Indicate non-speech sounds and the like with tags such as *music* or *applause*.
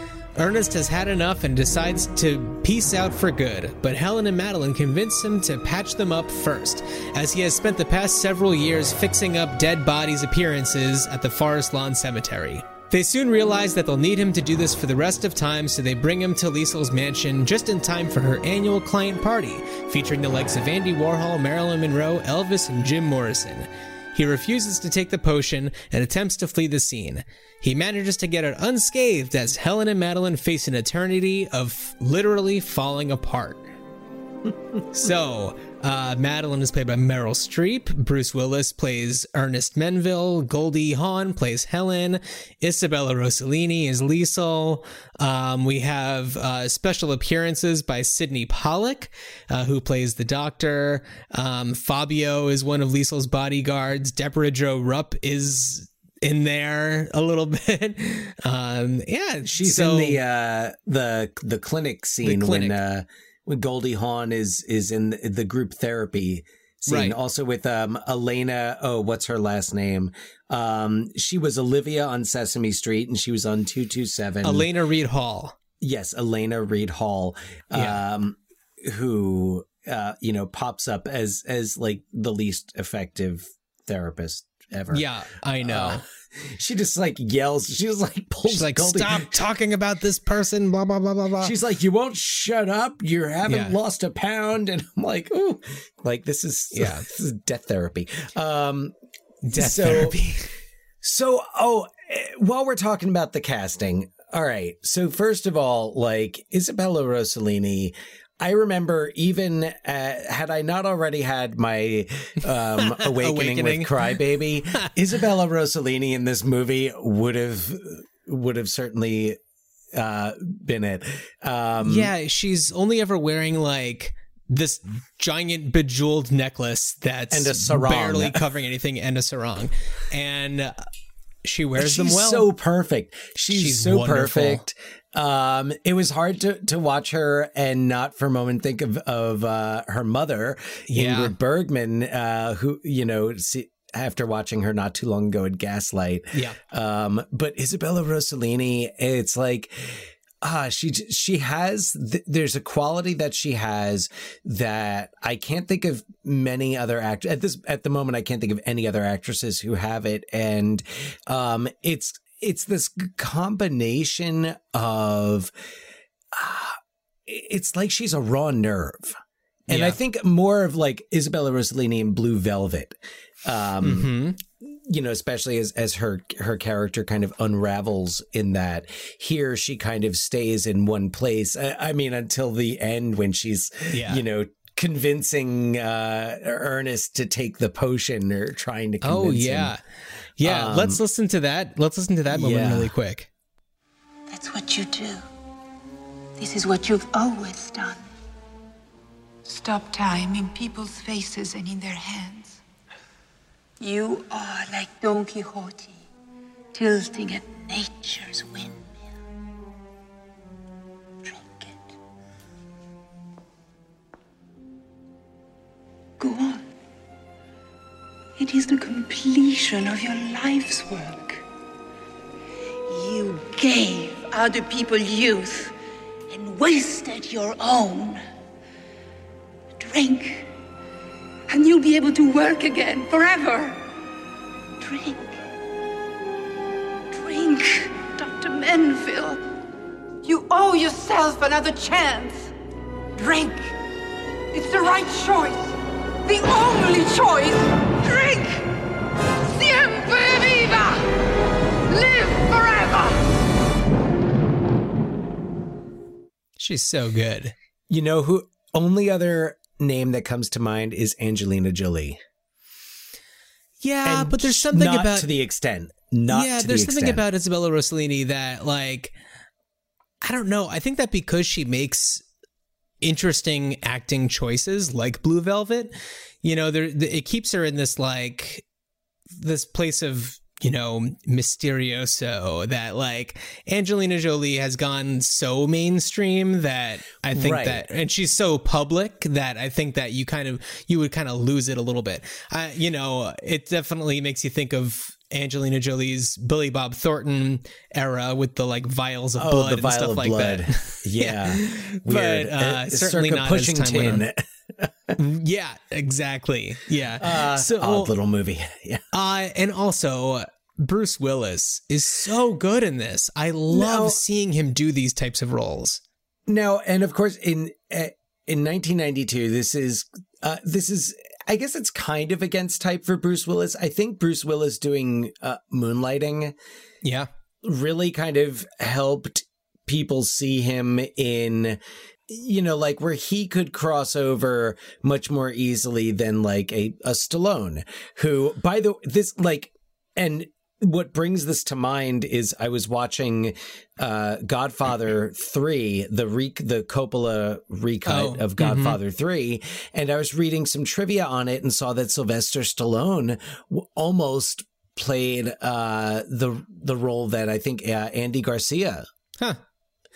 Ernest has had enough and decides to peace out for good, but Helen and Madeline convince him to patch them up first, as he has spent the past several years fixing up dead bodies' appearances at the Forest Lawn Cemetery. They soon realize that they'll need him to do this for the rest of time, so they bring him to Lisle's mansion just in time for her annual client party, featuring the likes of Andy Warhol, Marilyn Monroe, Elvis, and Jim Morrison. He refuses to take the potion and attempts to flee the scene. He manages to get out unscathed as Helen and Madeline face an eternity of literally falling apart. *laughs* so, uh, Madeline is played by Meryl Streep. Bruce Willis plays Ernest Menville. Goldie Hawn plays Helen. Isabella Rossellini is Lisle. Um, we have uh, special appearances by Sydney Pollack, uh, who plays the doctor. Um, Fabio is one of Lisle's bodyguards. Debra Jo Rupp is in there a little *laughs* bit. Um, yeah, she's so, in the uh, the the clinic scene the clinic. when uh, when Goldie Hawn is is in the group therapy scene. Right. Also with um Alaina. Oh, what's her last name? Um, she was Olivia on Sesame Street, and she was on two two seven. Alaina Reed Hall. Yes, Alaina Reed Hall. Yeah. Um, who uh, you know pops up as as like the least effective therapist ever. Yeah, I know. Uh, *laughs* she just like yells. She was like, pulls She's like, Goldie. stop talking about this person. Blah blah blah blah blah. She's like, you won't shut up. You haven't yeah. lost a pound, *laughs* and I'm like, ooh, like this is *laughs* yeah, this is death therapy. Um, death so, therapy. So, oh, eh, while we're talking about the casting, all right. So first of all, like Isabella Rossellini, I remember even uh, had I not already had my um, awakening, *laughs* awakening, with Crybaby, *laughs* Isabella Rossellini in this movie would have would have certainly uh, been it. Um, yeah, she's only ever wearing like this giant bejeweled necklace that's and a sarong. barely covering anything and a sarong, and she wears them well. So perfect. She's, She's so wonderful. perfect. Um, it was hard to to watch her and not for a moment think of of uh, her mother, yeah. Ingrid Bergman, uh, who you know. See, after watching her not too long ago at Gaslight, yeah. Um, but Isabella Rossellini, it's like ah, she she has. Th- there's a quality that she has that I can't think of many other actors at this at the moment. I can't think of any other actresses who have it, and um, it's it's this combination of uh, it's like she's a raw nerve. And yeah. I think more of like Isabella Rossellini in Blue Velvet. Um, mm-hmm. you know, especially as as her her character kind of unravels in that. Here she kind of stays in one place. I, I mean, until the end when she's yeah. you know convincing uh, Ernest to take the potion or trying to convince Oh yeah. Him. Yeah, um, let's listen to that. Let's listen to that moment yeah. really quick. That's what you do. This is what you've always done. Stop time in people's faces and in their hands. You are like Don Quixote, tilting at nature's windmill. Drink it. Go on. It is the completion of your life's work. You gave other people youth and wasted your own. Drink, and you'll be able to work again forever. Drink. Drink, Dr. Menville. You owe yourself another chance. Drink. It's the right choice. The only choice. Drink! Siempre viva! Live forever! She's so good. You know who? Only other name that comes to mind is Angelina Jolie. Yeah, and but there's something not about to the extent. Not yeah, there's the something about Isabella Rossellini that like I don't know. I think that because she makes interesting acting choices like Blue Velvet, you know, there it keeps her in this like this place of you know, mysterioso that like Angelina Jolie has gone so mainstream that I think Right. that and she's so public that I think that you kind of you would kind of lose it a little bit. Uh, you know, it definitely makes you think of Angelina Jolie's Billy Bob Thornton era with the like vials of Oh, blood the and stuff of like blood. that. *laughs* *laughs* Yeah, But, weird. uh, certainly circa not as pushing time went tin. *laughs* yeah, exactly. Yeah. Uh, so odd little movie. Yeah. Uh, and also, Bruce Willis is so good in this. I love No. seeing him do these types of roles. Now, and of course, in uh, in 1992, this is uh, this is. I guess it's kind of against type for Bruce Willis. I think Bruce Willis doing uh, Moonlighting Yeah. really kind of helped people see him in you know like where he could cross over much more easily than like a, a Stallone who by the this like and what brings this to mind is I was watching uh Godfather 3 the re- the Coppola recut Oh, of Godfather 3 and I was reading some trivia on it and saw that Sylvester Stallone w- almost played uh the the role that I think uh, Andy Garcia Huh.